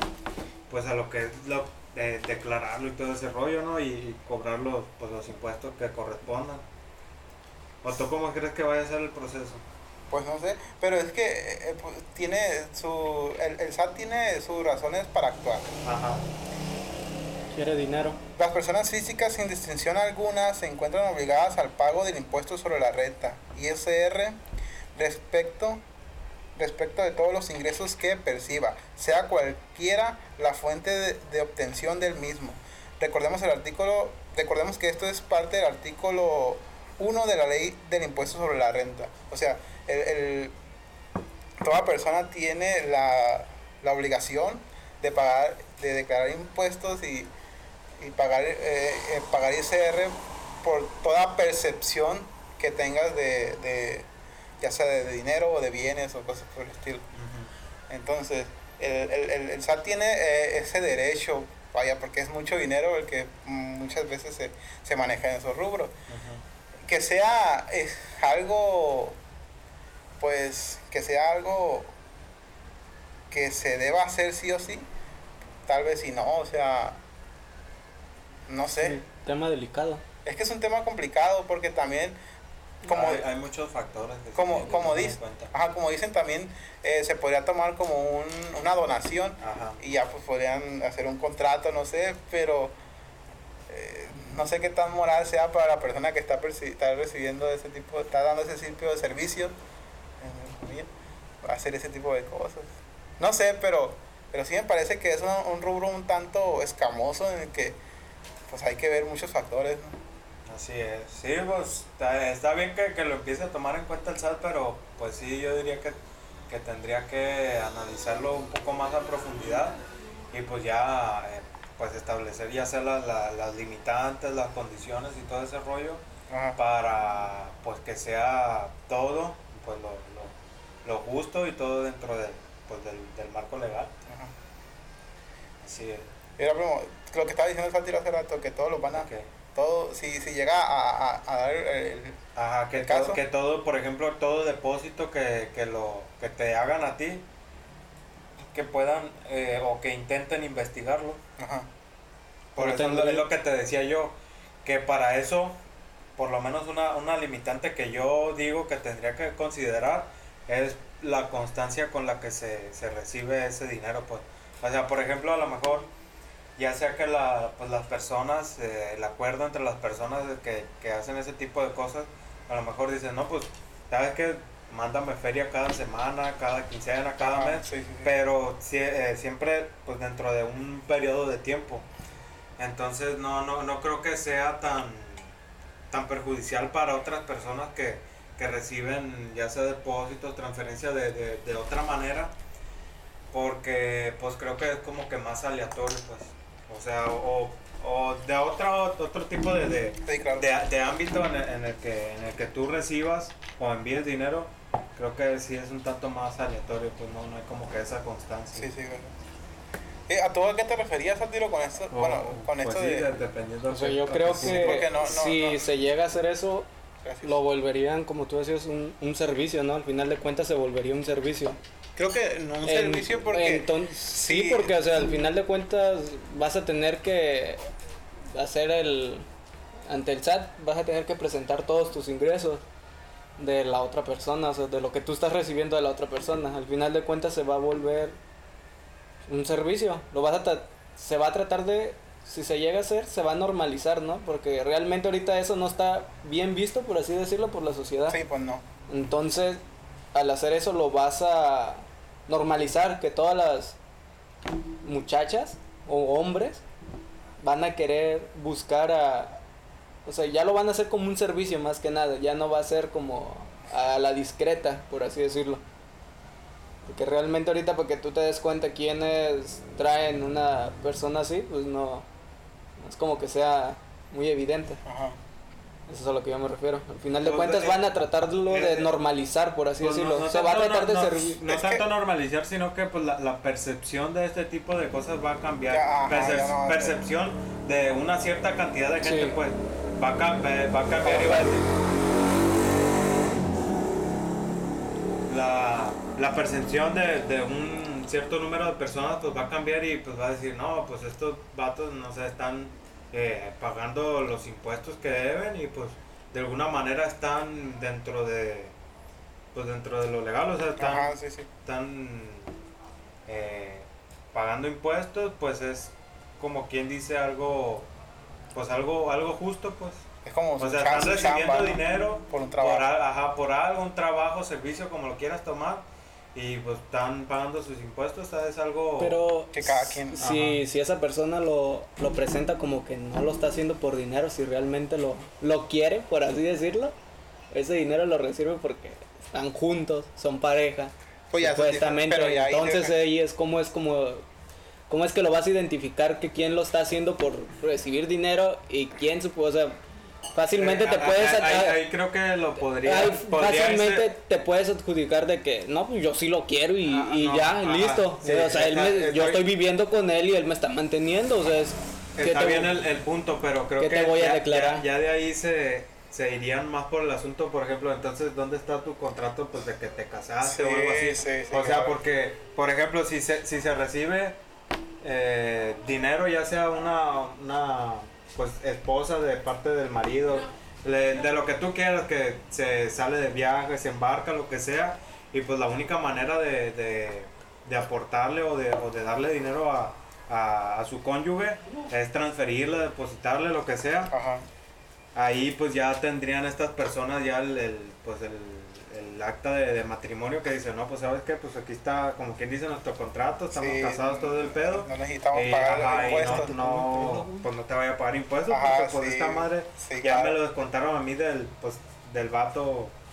pues a lo que es lo de declararlo y todo ese rollo no y, y cobrar los, pues, los impuestos que correspondan o tú cómo crees que vaya a ser el proceso Pues no sé, pero es que eh, pues, tiene su el, el SAT tiene sus razones para actuar. ajá Quiere dinero. Las personas físicas sin distinción alguna se encuentran obligadas al pago del impuesto sobre la renta, ISR, respecto, respecto de todos los ingresos que perciba, sea cualquiera la fuente de, de obtención del mismo. Recordemos el artículo, recordemos que esto es parte del artículo 1 de la ley del impuesto sobre la renta. O sea, el, toda persona tiene la, la obligación de pagar, de declarar impuestos y, y pagar, eh, eh, pagar ICR por toda percepción que tengas de, de ya sea de dinero o de bienes o cosas por el estilo. Entonces, el, el, el- el SAT tiene eh, ese derecho, vaya, porque es mucho dinero el que mm, muchas veces se, se maneja en esos rubros. Que sea eh, algo, pues, que sea algo que se deba hacer sí o sí, tal vez si no, o sea, no sé. Tema delicado. Es que es un tema complicado porque también, como, hay, hay muchos factores que como, como, tomar en dice, cuenta. ajá, como dicen también, eh, se podría tomar como un, una donación Ajá. y ya pues podrían hacer un contrato, no sé, pero eh, no sé qué tan moral sea para la persona que está, está recibiendo ese tipo, está dando ese tipo de servicio, hacer ese tipo de cosas. No sé, pero, pero sí me parece que es un, un rubro un tanto escamoso en el que pues hay que ver muchos factores, ¿no? Así es, sí, pues está, está bien que, que lo empiece a tomar en cuenta el SAT, pero pues sí, yo diría que, que tendría que analizarlo un poco más a profundidad y pues ya eh, pues establecer ya sea la- la- las limitantes, las condiciones y todo ese rollo Ajá. para pues que sea todo pues lo, lo, lo justo y todo dentro del, pues, del, del marco legal. Ajá. Así es. Mira, primo, lo que estaba diciendo el Saltiro hace rato, que todos los van a... Todo, si, si llega a, a, a dar el... Ajá, que ¿El todo, caso? que todo, por ejemplo, todo depósito que, que lo que te hagan a ti, que puedan eh, o que intenten investigarlo. Ajá. Por eso es lo- tendría- es lo que te decía yo, que para eso, por lo menos una, una limitante que yo digo que tendría que considerar es la constancia con la que se, se recibe ese dinero. Pues. O sea, por ejemplo, a lo mejor, ya sea que la, pues, las personas, eh, el acuerdo entre las personas que, que hacen ese tipo de cosas, a lo mejor dicen, no, pues, ¿sabes qué? Mándame feria cada semana, cada quincena, cada mes sí, sí, sí. pero eh, siempre pues dentro de un periodo de tiempo. Entonces no, no, no creo que sea tan, tan perjudicial para otras personas que, que reciben ya sea depósitos, transferencias de, de, de otra manera, porque pues creo que es como que más aleatorio pues, o sea, o, o de otro, otro tipo de, de, Sí, claro. de, de ámbito en el, en el que en el que tú recibas o envíes dinero creo que sí es un tanto más aleatorio pues no, no hay como que esa constancia Sí, sí, claro. Eh, ¿A tú a qué te referías, Saltiro, con esto? O- bueno, con pues esto sí, de... de- dependiendo O sea, de yo creo que porque no- no- si no. se llega a hacer eso, Gracias. lo volverían, como tú decías, un, un servicio, ¿no? Al final de cuentas se volvería un servicio. Creo que no un En- servicio porque... sí, sí. porque, o sea, al final de cuentas vas a tener que hacer el... Ante el SAT vas a tener que presentar todos tus ingresos de la otra persona, o sea, de lo que tú estás recibiendo de la otra persona. Al final de cuentas se va a volver un servicio. Lo vas a se va a tratar de si se llega a hacer, se va a normalizar, ¿no? Porque realmente ahorita eso no está bien visto, por así decirlo, por la sociedad. Sí, pues no. Entonces, al hacer eso lo vas a normalizar, que todas las muchachas o hombres van a querer buscar a... O sea, ya lo van a hacer como un servicio más que nada, ya no va a ser como a la discreta, por así decirlo. Porque realmente ahorita para que tú te des cuenta quiénes traen una persona así, pues no, es como que sea muy evidente. Ajá. Eso es a lo que yo me refiero. Al final de Pues, cuentas eh, van a tratarlo de normalizar, por así Pues decirlo. no Se va a tanto- tratar de no- no- servir. No Es tanto que- normalizar, sino que pues la, la percepción de este tipo de cosas va a cambiar. Ya, Percep- percepción de una cierta cantidad de gente, Sí. pues va a, cam- eh, va a cambiar y va a decir. La, la percepción de, de un cierto número de personas pues va a cambiar y pues va a decir, no, pues estos vatos no sé, están eh, pagando los impuestos que deben y pues de alguna manera están dentro de pues dentro de lo legal, o sea, están, Ajá, sí, sí. están eh, pagando impuestos, pues es como quien dice algo, pues algo, algo justo, pues. Es como O sea, están recibiendo dinero Por un trabajo. ajá, por algo, un trabajo, servicio, como lo quieras tomar, y pues están pagando sus impuestos, ¿sabes? Algo... Pero Que cada quien- si, si esa persona lo, lo presenta como que no lo está haciendo por dinero, si realmente lo, lo quiere, por así decirlo, ese dinero lo recibe porque están juntos, son pareja, Pues ya, es supuestamente. ya Entonces ahí es como es como cómo es que lo vas a identificar que quién lo está haciendo por recibir dinero y quién supo, o sea, fácilmente Eh, te a- puedes a- ahí, creo que lo podría... Fácilmente ser- te puedes adjudicar de que no, pues yo sí lo quiero y, Ah, y no, ya, ajá, listo. sí, o sea, él está- me- yo estoy- viviendo con él y él me está manteniendo. O sea, es, ¿qué Está bien el, el punto, pero creo ¿Qué que te voy a ya, declarar? ya- ya de ahí se, se irían más por el asunto, por ejemplo, entonces, ¿dónde está tu contrato pues de que te casaste Sí, o algo así? sí, sí, o sea, claro. porque, por ejemplo, si se, si se recibe eh, dinero, ya sea una, una pues, esposa de parte del marido, le- de lo que tú quieras, que se sale de viaje, se embarca, lo que sea, y pues la única manera de, de, de aportarle o de, o de darle dinero a, a, a su cónyuge es transferirle, depositarle, lo que sea. Ajá. Ahí pues ya tendrían estas personas ya el, el, pues el, el acta de, de matrimonio que dice, no, pues sabes qué, pues aquí está, como quien dice, nuestro contrato, estamos Sí, casados todo el pedo. No necesitamos Eh, pagar ajá, y impuestos. no, no, pues no te vaya a pagar impuestos Ajá, porque pues sí, esta madre sí, ya claro. me lo descontaron a mí del, pues, del vato,